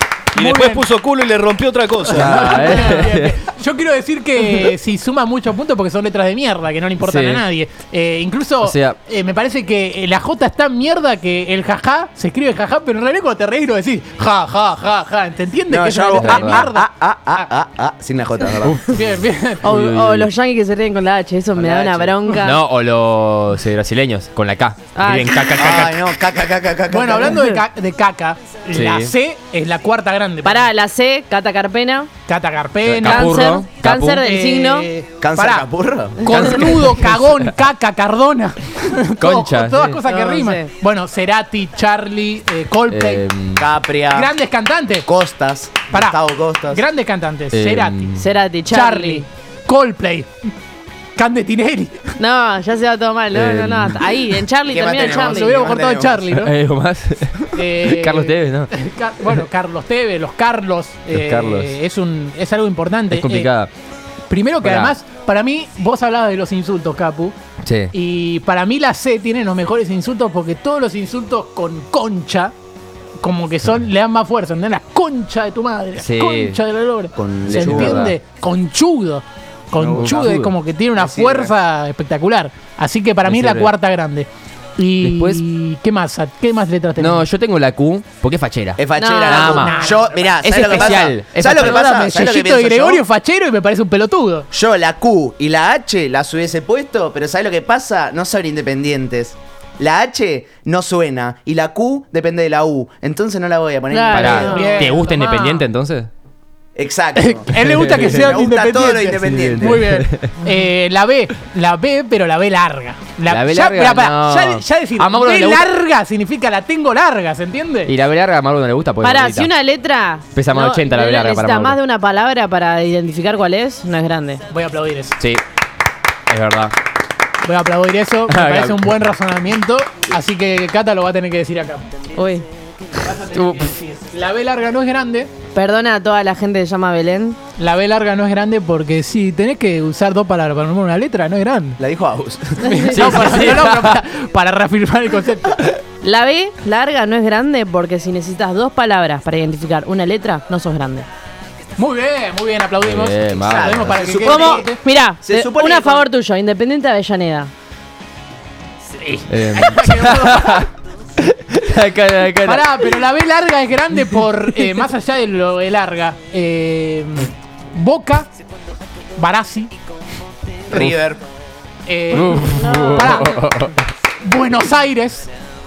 Y Muy después bien. puso culo y le rompió otra cosa. Ah, eh. Yo quiero decir que si suma muchos puntos porque son letras de mierda, que no le importan Sí. a nadie. Eh, incluso O sea- eh, me parece que eh, la J es tan mierda que el jaja se escribe jaja, pero en realidad cuando te reís lo decís ja, ja, ja, ja. ¿Te entiendes? No, que es yo una hago letra ah, de ah, mierda. ah, ah, ah, ah, ah, sin la J, ¿verdad? Bien, bien. O, Uy, uy, o uy. los yankees que se ríen con la H, eso me la da una H. bronca. No, o los eh, brasileños, con la K. Ah, Escriben K, K, K, K. Ay, no, caca, caca, caca. Bueno, hablando de, ca- de caca, Sí. la C es la cuarta grande. Pará, la C, Cata Carpena, Cata Carpena. Capurro, cáncer, Capu. cáncer del eh, signo. ¿Cáncer pará, capurro? Cornudo, cagón, caca, cardona. Concha. Todas cosas que No, riman. no sé. Bueno, Cerati, Charlie, eh, Coldplay. Eh, Capria. ah. Grandes cantantes. Costas. Pará. Gustavo Costas. Grandes cantantes. Eh, Cerati, Cerati, Charlie, Charlie. Coldplay, Candetineri. No, ya se va todo mal. No, Eh, no, no. hasta Ahí, en Charlie ¿Qué más termina en tenemos? Se Charlie. hubiera cortado Mantenemos. Charlie, ¿no? ¿Algo más? Eh, Carlos Tevez, ¿no? Ca- bueno, Carlos Tevez, los Carlos. Los eh, Carlos. Es, un, es algo importante. Es complicada. Eh, primero que Pará. además, para mí, vos hablabas de los insultos, Capu. Sí. Y para mí la C tiene los mejores insultos porque todos los insultos con concha, como que son, le dan más fuerza, ¿entendés? La concha de tu madre, la Sí. concha de la lora. Con ¿Se lechuga. entiende? Conchudo. Conchudo es conchudo. como que tiene una Me sirve. fuerza espectacular. Así que para Me mí es la sirve. cuarta grande. Y Después- ¿qué más? ¿Qué más letras tenemos? No, yo tengo la Q porque es fachera. Es fachera. No, la no, Q. no. Yo, mirá, Es ¿sabes lo que especial, pasa? es ¿Sabes lo que Perdóname, pasa? ¿Sabes lo que Yeyito de pienso yo? Gregorio fachero y me parece un pelotudo. Yo la Q y la H las hubiese puesto, pero ¿sabes lo que pasa? No son independientes. La H no suena y la Q depende de la U. Entonces no la voy a poner. Claro. ni- Pará, Bien, ¿te gusta tomá. independiente entonces? Exacto. A él le gusta que sea Me gusta todo lo independiente. independiente. Muy bien. Este. Eh, la B, la B, pero la B larga. La B ya, pará, larga, pará, ya, no. ya decir A Mauro B le gusta- larga significa la tengo larga, ¿se entiende? Y la B larga a Mauro no le gusta pues, porque Pará, es gordita. si una letra. Pesa más de 80 la no B larga para necesita Mauro. más de una palabra para identificar cuál es, no es grande. Voy a aplaudir eso. Sí, es verdad. Voy a aplaudir eso. Me Ah, parece claro. un buen razonamiento. Así que Cata lo va a tener que decir acá. Uy. La B larga no es grande. Perdona a toda la gente que se llama Belén. La B larga no es grande porque si tenés que usar dos palabras para nombrar una letra, no es grande. La dijo Aus. No, para, no, no, pero para- para reafirmar el concepto. La B larga no es grande porque si necesitas dos palabras para identificar una letra, no sos grande. Muy bien, muy bien, aplaudimos. Muy bien, vamos. Aplaudimos para que Se quede ¿Cómo? patente. Mirá, Se eh, supone una a que con- favor tuyo, Independiente Avellaneda. Eh, la cara, la cara. Pará, pero la B larga es grande por. eh, más allá de lo de larga. eh, Boca, Barassi, River. eh, Uf. pará. Buenos Aires,